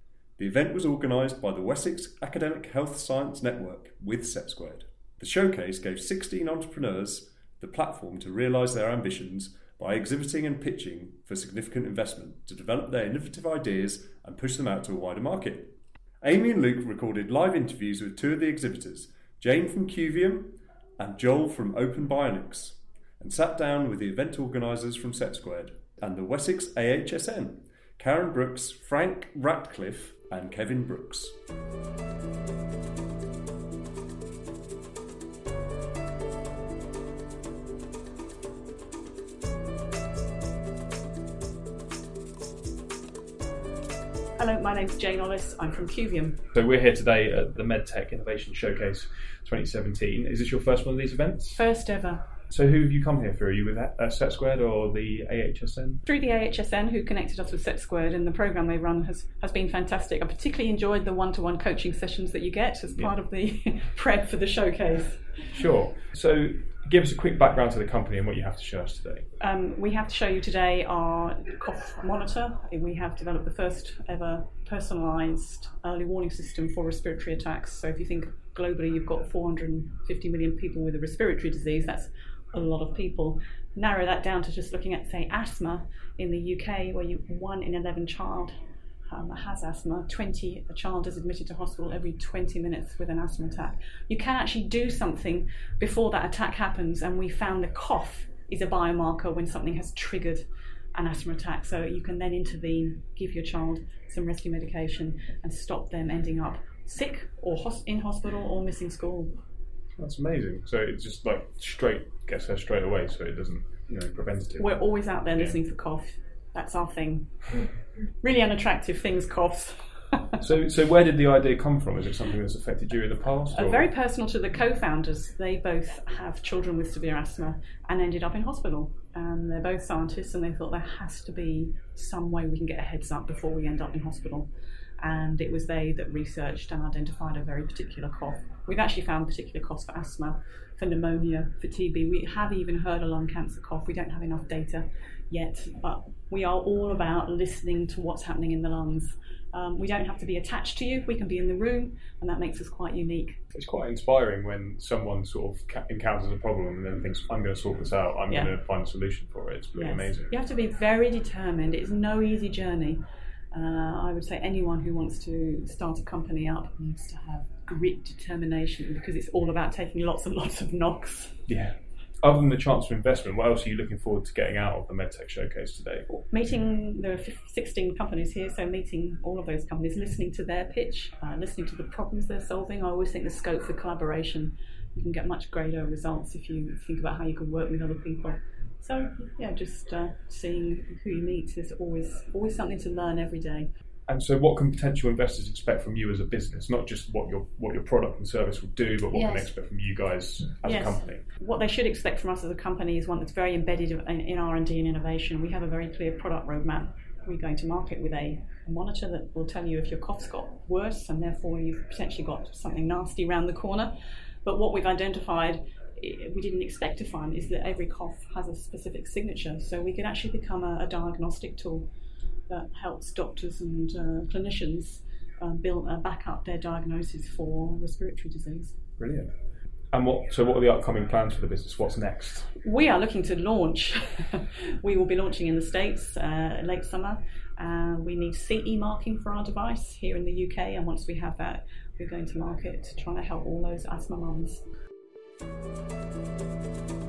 The event was organised by the Wessex Academic Health Science Network with Set Squared. The showcase gave 16 entrepreneurs the platform to realise their ambitions by exhibiting and pitching for significant investment to develop their innovative ideas and push them out to a wider market. Amy and Luke recorded live interviews with two of the exhibitors, Jane from Cuvium and Joel from Open Bionics, and sat down with the event organisers from Set Squared and the Wessex AHSN, Karen Brooks, Frank Ratcliffe, and Kevin Brooks. My name's Jane Ollis. I'm from Cuvium. So we're here today at the MedTech Innovation Showcase 2017. Is this your first one of these events? First ever. So who have you come here for? Are you with uh, Set Squared or the AHSN? Through the AHSN, who connected us with Set Squared, and the program they run has, has been fantastic. I particularly enjoyed the one to one coaching sessions that you get as part Yeah. of the prep for the showcase. Sure. So give us a quick background to the company and what you have to show us today. Um, we have to show you today our cough monitor. We have developed the first ever personalised early warning system for respiratory attacks. So if you think globally, you've got 450 million people with a respiratory disease. That's a lot of people. Narrow that down to just looking at, say, asthma in the UK, where you one in 11 child um, has asthma. 20 a child is admitted to hospital every 20 minutes with an asthma attack. You can actually do something before that attack happens, and we found the cough is a biomarker when something has triggered an asthma attack. So you can then intervene, give your child some rescue medication, and stop them ending up sick or hos- in hospital or missing school. That's amazing. So it's just like straight gets her straight away, so it doesn't, you know, preventative. We're always out there Yeah. listening for cough. That's our thing. Really unattractive things, coughs. So, so where did the idea come from? Is it something that's affected you in the past? Uh, very personal to the co-founders. They both have children with severe asthma and ended up in hospital. And they're both scientists, and they thought there has to be some way we can get a heads up before we end up in hospital. And it was they that researched and identified a very particular cough. We've actually found particular coughs for asthma, for pneumonia, for TB. We have even heard a lung cancer cough. We don't have enough data yet, but we are all about listening to what's happening in the lungs. Um, we don't have to be attached to you. We can be in the room, and that makes us quite unique. It's quite inspiring when someone sort of encounters a problem and then thinks, "I'm going to sort this out. I'm Yeah. going to find a solution for it." It's pretty Yes. amazing. You have to be very determined. It's no easy journey. Uh, I would say anyone who wants to start a company up needs to have grit, determination, because it's all about taking lots and lots of knocks. Yeah. Other than the chance for investment, what else are you looking forward to getting out of the MedTech showcase today? Meeting, there are 16 companies here, so meeting all of those companies, listening to their pitch, uh, listening to the problems they're solving. I always think the scope for collaboration, you can get much greater results if you think about how you can work with other people. So, yeah, just uh, seeing who you meet, there's always, always something to learn every day. And so, what can potential investors expect from you as a business? Not just what your what your product and service will do, but what can they expect from you guys as Yes. a company? What they should expect from us as a company is one that's very embedded in, in R&D and innovation. We have a very clear product roadmap. We're going to market with a, a monitor that will tell you if your cough's got worse and therefore you've potentially got something nasty around the corner. But what we've identified, eh, we didn't expect to find, is that every cough has a specific signature. So we could actually become a, a diagnostic tool that helps doctors and uh, clinicians uh, build uh, back up their diagnosis for respiratory disease. Brilliant. And what? So, what are the upcoming plans for the business? What's next? We are looking to launch. we will be launching in the States uh, late summer. Uh, we need CE marking for our device here in the UK, and once we have that, we're going to market, trying to help all those asthma mums. My